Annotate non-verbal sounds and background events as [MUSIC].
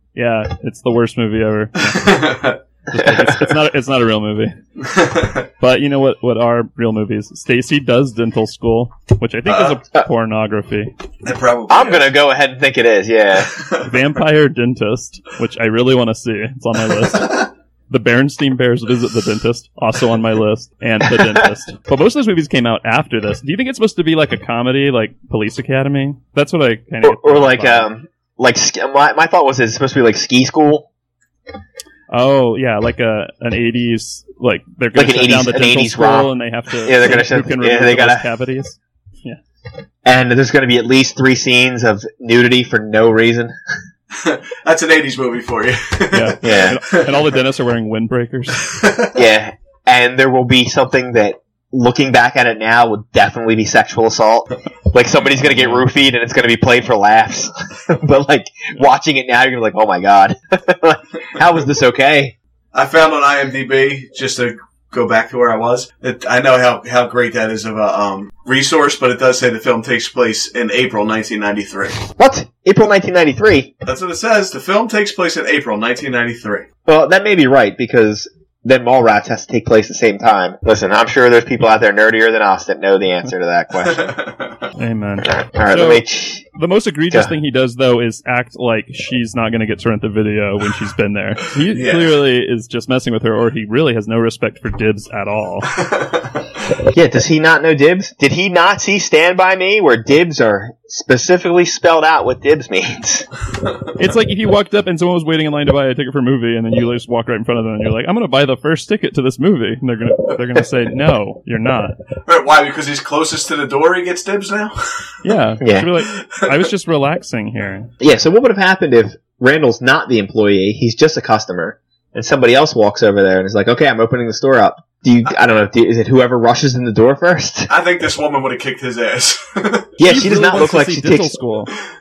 Yeah, it's the worst movie ever. [LAUGHS] Just like it's, it's not. It's not a real movie. But you know what? What are real movies? Stacy does dental school, which I think is a Uh. pornography. It probably. I'm is. gonna go ahead and think it is. Yeah. [LAUGHS] Vampire dentist, which I really want to see. It's on my list. The Bernstein Bears visit the dentist, also on my list, and the dentist. But most of those movies came out after this. Do you think it's supposed to be like a comedy, like Police Academy? That's what I kind or, of. or like um like sk- my my thought was it's supposed to be like ski school, Oh yeah, like a an eighties like they're going Like to an 80s shut down the an dental 80s school romp. and they have to Yeah, they're gonna see shut- who can yeah, remove they the gotta- most cavities. and there's gonna be at least three scenes of nudity for no reason. [LAUGHS] That's an '80s movie for you. [LAUGHS] Yeah, Yeah, and all the dentists are wearing windbreakers. [LAUGHS] yeah, and there will be something that looking back at it now would definitely be sexual assault. [LAUGHS] Like somebody's gonna get roofied and it's gonna be played for laughs, [LAUGHS] but like watching it now, you're gonna be like, oh my god, [LAUGHS] like, how is this okay? I found on IMDb just to go back to where I was. That I know how how great that is of a um, resource, but it does say the film takes place in April 1993. What? April 1993. That's what it says. The film takes place in April [LAUGHS] 1993. Well, that may be right because then Mallrats has to take place at the same time. Listen, I'm sure there's people out there nerdier than us that know the answer to that [LAUGHS] question. Amen. All right, let So- me. Ch- The most egregious Yeah. thing he does though is act like she's not going to get to rent the video when she's been there. He Yeah. clearly is just messing with her, or he really has no respect for dibs at all. yeah, does he not know dibs? Did he not see Stand By Me where dibs are specifically spelled out what dibs means? It's like if you walked up and someone was waiting in line to buy a ticket for a movie, and then you just walk right in front of them and you're like, "I'm going to buy the first ticket to this movie," and they're going to they're going to say, "No, you're not." Right, why? Because he's closest to the door. He gets dibs now. [LAUGHS] Yeah, Yeah. She'd be like, I was just relaxing here. [LAUGHS] Yeah, so what would have happened if Randall's not the employee, he's just a customer, and somebody else walks over there and is like, okay, I'm opening the store up. Do you, I don't know, do, is it whoever rushes in the door [LAUGHS] first? I think this woman would have kicked his ass. [LAUGHS] Yeah, she does really not wants look to like see she dental takes. school.